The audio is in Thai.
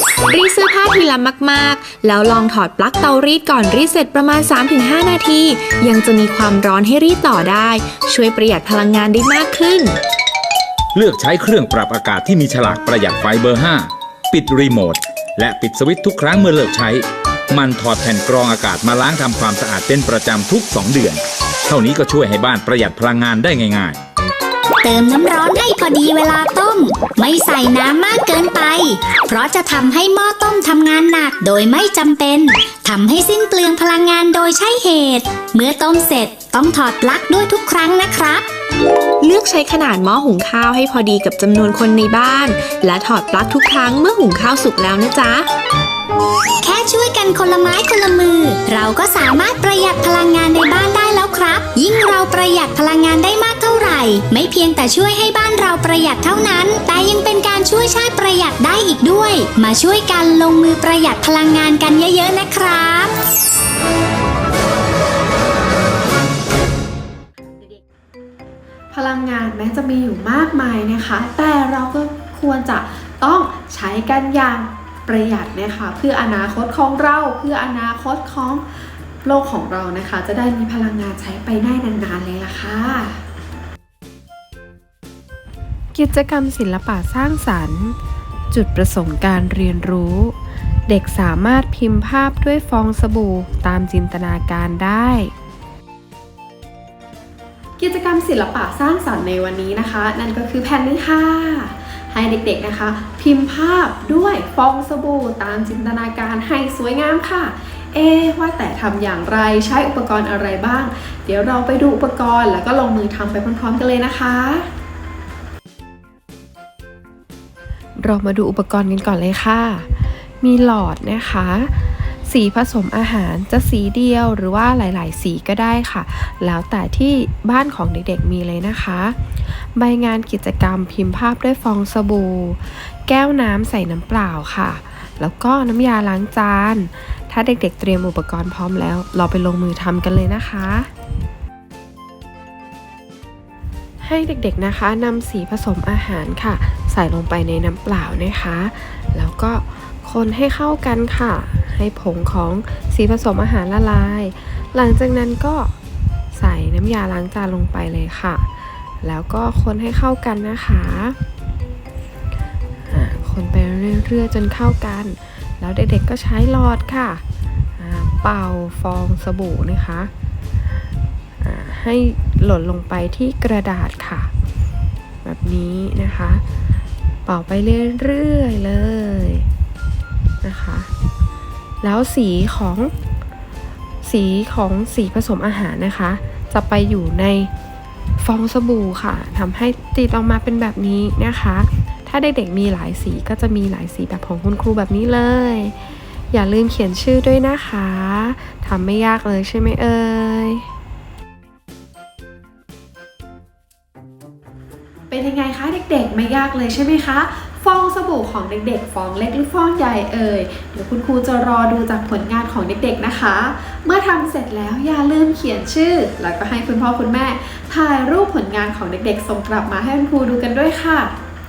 รีดเสื้อผ้าทีละมากๆ แล้วลองถอดปลั๊กเตารีดก่อนรีดเสร็จประมาณ 3-5 นาที ยังจะมีความร้อนให้รีดต่อได้ ช่วยประหยัดพลังงานได้มากขึ้น เลือกใช้เครื่องปรับอากาศที่มีฉลากประหยัดไฟเบอร์ 5 ปิดรีโมทและปิดสวิตช์ทุกครั้งเมื่อเลิกใช้ มันถอดแผ่นกรองอากาศมาล้างทำความสะอาดเป็นประจำทุก 2 เดือน เท่านี้ก็ช่วยให้บ้านประหยัดพลังงานได้ง่าย ๆเติมน้ำร้อนให้พอดีเวลาต้ม ไม่ใส่น้ำมากเกินไป เพราะจะทำให้หม้อต้มทำงานหนักโดยไม่จำเป็นทำให้สิ้นเปลืองพลังงานโดยใช่เหตุ เมื่อต้มเสร็จต้องถอดปลั๊กด้วยทุกครั้งนะครับ เลือกใช้ขนาดหม้อหุงข้าวให้พอดีกับจำนวนคนในบ้าน และถอดปลั๊กทุกครั้งเมื่อหุงข้าวสุกแล้วนะจ๊ะแค่ช่วย กันคนละไม้คนละมือ เราก็สามารถประหยัดพลังงานในบ้านได้แล้วครับ ยิ่งเราประหยัดพลังงานได้มากเท่าไหร่ ไม่เพียงแต่ช่วยให้บ้านเราประหยัดเท่านั้น แต่ยังเป็นการช่วยชาติประหยัดได้อีกด้วย มาช่วยกันลงมือประหยัดพลังงานกันเยอะๆนะครับพลังงานแม้จะมีอยู่มากมายนะคะ แต่เราก็ควรจะต้องใช้กันอย่าง ประหยัดนะคะเพื่ออนาคตของเราเพื่ออนาคตของโลกของเรานะคะ จะได้มีพลังงานใช้ไปได้นานๆเลยล่ะค่ะกิจกรรมศิลปะสร้างสรรค์ จุดประสงค์การเรียนรู้ เด็กสามารถพิมพ์ภาพด้วยฟองสบู่ตามจินตนาการได้ กิจกรรมศิลปะสร้างสรรค์ในวันนี้นะคะ นั่นก็คือแผ่นนี้ค่ะ ให้เด็กๆนะคะ พิมพ์ภาพด้วยฟองสบู่ตามจินตนาการให้สวยงามค่ะ เอ๊ว่าแต่ทำอย่างไรใช้อุปกรณ์อะไรบ้าง เดี๋ยวเราไปดูอุปกรณ์แล้วก็ลงมือทำไปพร้อมๆกันเลยนะคะเรามาดูอุปกรณ์กันก่อนเลยค่ะ มีหลอดนะคะ สีผสมอาหารจะสีเดียวหรือว่าหลาย ๆ สีก็ได้ค่ะ แล้วแต่ที่บ้านของเด็กๆมีเลยนะคะ ใบงานกิจกรรมพิมพ์ภาพด้วยฟองสบู่ แก้วน้ำใส่น้ำเปล่าค่ะ แล้วก็น้ำยาล้างจาน ถ้าเด็ก ๆ เตรียมอุปกรณ์พร้อมแล้ว เราไปลงมือทำกันเลยนะคะให้เด็กๆนะคะนำสีผสมอาหารค่ะ ใส่ลงไปในน้ำเปล่านะคะ แล้วก็ คนให้เข้ากันค่ะ ให้ผงของสีผสมอาหารละลาย หลังจากนั้นก็ใส่น้ำยาล้างจานลงไปเลยค่ะ แล้วก็คนให้เข้ากันนะคะคนไปเรื่อยๆจนเข้ากัน แล้วเด็กๆก็ใช้หลอดค่ะ เป่าฟองสบู่นะคะให้หล่นลงไปที่กระดาษค่ะ แบบนี้นะคะ เป่าไปเรื่อยๆเลย นะคะ แล้วสีของสีของสีผสมอาหารนะคะ จะไปอยู่ในฟองสบู่ค่ะทำให้ติดออกมาเป็นแบบนี้นะคะ ถ้าเด็กๆมีหลายสีก็จะมีหลายสีแบบของคุณครูแบบนี้เลย อย่าลืมเขียนชื่อด้วยนะคะทำไม่ยากเลยใช่ไหมเอ่ยเป็นยังไงคะเด็กๆ ไม่ยากเลยใช่ไหมคะ ฟองสบู่ของเด็กๆ ฟองเล็กหรือฟองใหญ่เอ่ย เดี๋ยวคุณครูจะรอดูจากผลงานของเด็กๆนะคะ เมื่อทำเสร็จแล้วอย่าลืมเขียนชื่อ แล้วก็ให้คุณพ่อคุณแม่ถ่ายรูปผลงานของเด็กๆ ส่งกลับมาให้คุณครูดูกันด้วยค่ะ